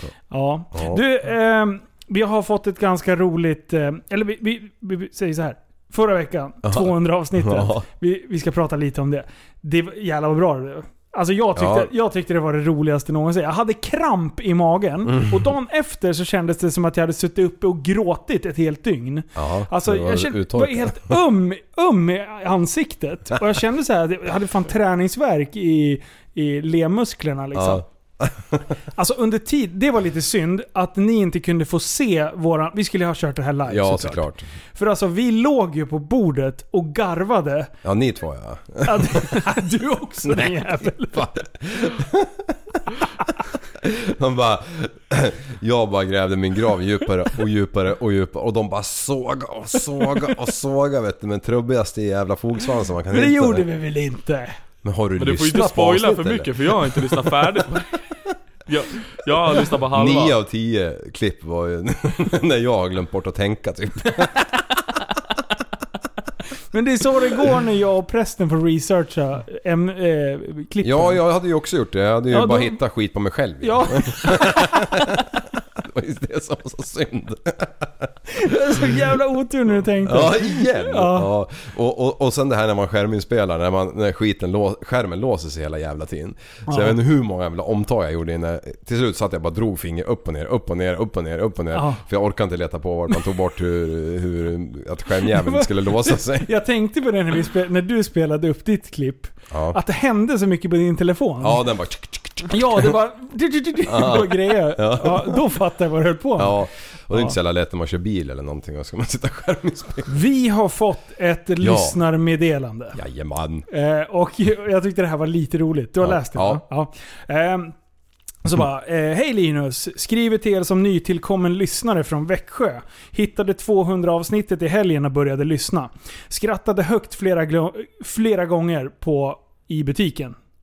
Ja. Ja. Du, ehm, vi har fått ett ganska roligt... Eh, eller vi, vi, vi, vi säger så här. Förra veckan, 200 avsnittet. Ja. Vi, vi ska prata lite om det. det var- jävlar vad bra det var. Alltså jag tyckte, Ja. jag tyckte det var det roligaste någonsin. Jag hade kramp i magen Mm. och dagen efter så kändes det som att jag hade suttit uppe och gråtit ett helt dygn. Ja, Alltså det var jag kände, var uttorkat. helt öm, öm i ansiktet. Och jag kände så här, att jag hade fan träningsvärk i, i lemmusklerna liksom. Ja. Alltså under tid, det var lite synd att ni inte kunde få se våran... Vi skulle ha kört det här live Ja, såklart. För alltså vi låg ju på bordet och garvade. Ja, ni två ja. Att, du också den jävel. De bara... Jag bara grävde min grav djupare och djupare och djupare och de bara såga och såga och såga vet du. Men trubbigaste jävla fogsvansen man kan Men det hitta. gjorde vi väl inte? Men har du Men du får ju inte lyssnat på spoila för avsnittet, mycket för jag har inte lyssnat färdigt. Jag, jag har lyssnat på halva. eller? Nio av tio klipp var ju när jag har glömt bort att tänka typ. Men det är så det går när jag och prästen får researcha äm, eh, klippen. Ja, jag hade ju också gjort det. Jag hade ju Ja, bara de- hittat skit på mig själv. ju. Ja, Det var ju det som var så synd. det är så jävla otur när du tänkte. Ja, igen! Ja. Ja. Och, och, och sen det här när man skärminspelar, när, man, när skiten lå, skärmen låser sig hela jävla tiden. Så jag vet inte hur många jävla omtag jag gjorde innan. Till slut satt jag bara och drog finger upp och ner, upp och ner, upp och ner, upp och ner. Ja. För jag orkade inte leta på vart man tog bort hur, hur att skärmjäveln skulle låsa sig. Jag tänkte på det när, vi spel, när du spelade upp ditt klipp. Ja, Att det hände så mycket på din telefon. ja den bara... tsk, tsk, tsk. Ja, det var... Du, du, du, du, och grejer. Ja. då fattade jag vad du höll på med. Ja, och det är Ja. inte så jävla lätt när man kör bil eller någonting och ska man sitta och skärminspela. Vi har fått ett lyssnarmeddelande. Jajamän. Eh, och jag tyckte det här var lite roligt. Du har Ja. läst det Ja. va? Ja. Ehm, så bara, eh, hej Linus! Skriver till er som nytillkommen lyssnare från Växjö. Hittade 200 avsnittet i helgen och började lyssna. Skrattade högt flera, glo- flera gånger på, i butiken.